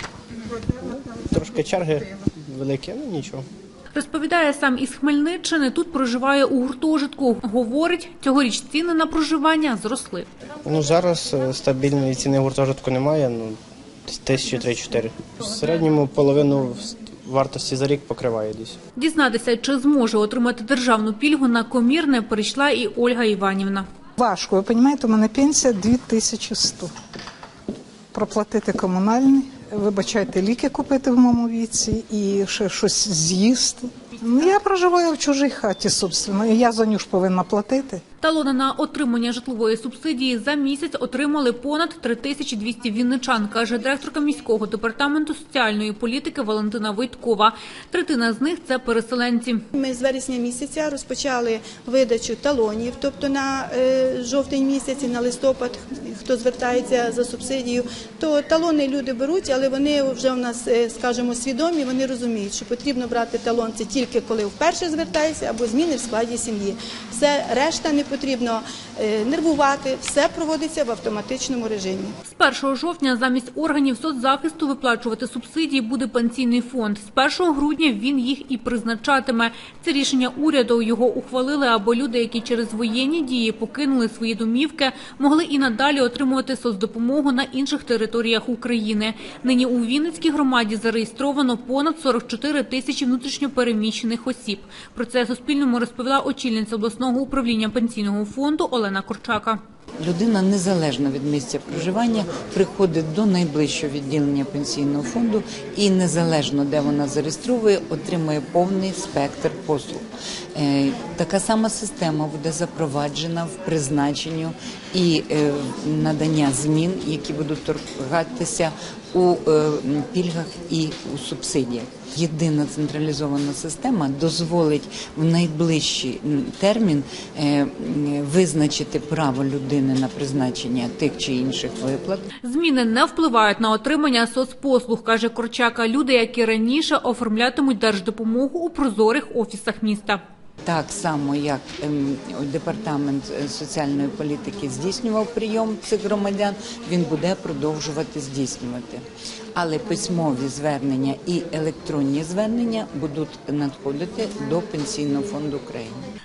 Трошки черги великі, ну нічого. Розповідає сам із Хмельниччини, тут проживає у гуртожитку. Говорить, цьогоріч ціни на проживання зросли. Ну зараз е, стабільної ціни гуртожитку немає, ну десь тисячі три-чотири. В середньому половину вартості за рік покриває десь. Дізнатися, чи зможе отримати державну пільгу на комірне, прийшла і Ольга Іванівна. Важко, ви розумієте, у мене пенсія 2100. Проплатити комунальний, вибачайте, ліки купити в моєму віці і ще щось з'їсти. Ну, я проживаю в чужій хаті, собственно, і я за нього ж повинна платити. Талони на отримання житлової субсидії за місяць отримали понад 3200 вінничан, каже директорка міського департаменту соціальної політики Валентина Войткова. Третина з них це переселенці. Ми з вересня місяця розпочали видачу талонів, тобто на е, жовтень місяць і на листопад, хто звертається за субсидію, то талони люди беруть, але вони вже у нас, е, скажімо, свідомі, вони розуміють, що потрібно брати талон це тільки коли вперше звертається або зміни в складі сім'ї. Все решта не потрібно е, нервувати, все проводиться в автоматичному режимі. З 1 жовтня замість органів соцзахисту виплачувати субсидії буде пенсійний фонд. З 1 грудня він їх і призначатиме. Це рішення уряду його ухвалили, аби люди, які через воєнні дії покинули свої домівки, могли і надалі отримувати соцдопомогу на інших територіях України. Нині у Вінницькій громаді зареєстровано понад 44 тисячі внутрішньопереміщених осіб. Про це Суспільному розповіла очільниця обласного управління пенсійного фонду Олена Корчака. Людина незалежно від місця проживання приходить до найближчого відділення пенсійного фонду і незалежно де вона зареєстровує, отримує повний спектр послуг. Е, Така сама система буде запроваджена в призначенню і е, надання змін, які будуть торгатися у е, пільгах і у субсидіях. Єдина централізована система дозволить в найближчий термін е, визначити право людини на призначення тих чи інших виплат. Зміни не впливають на отримання соцпослуг, каже Корчака. Люди, які раніше оформлятимуть держдопомогу у прозорих офісах міста. Так само, як ем, департамент е, соціальної політики здійснював прийом цих громадян, він буде продовжувати здійснювати. Але письмові звернення і електронні звернення будуть надходити до пенсійного фонду України.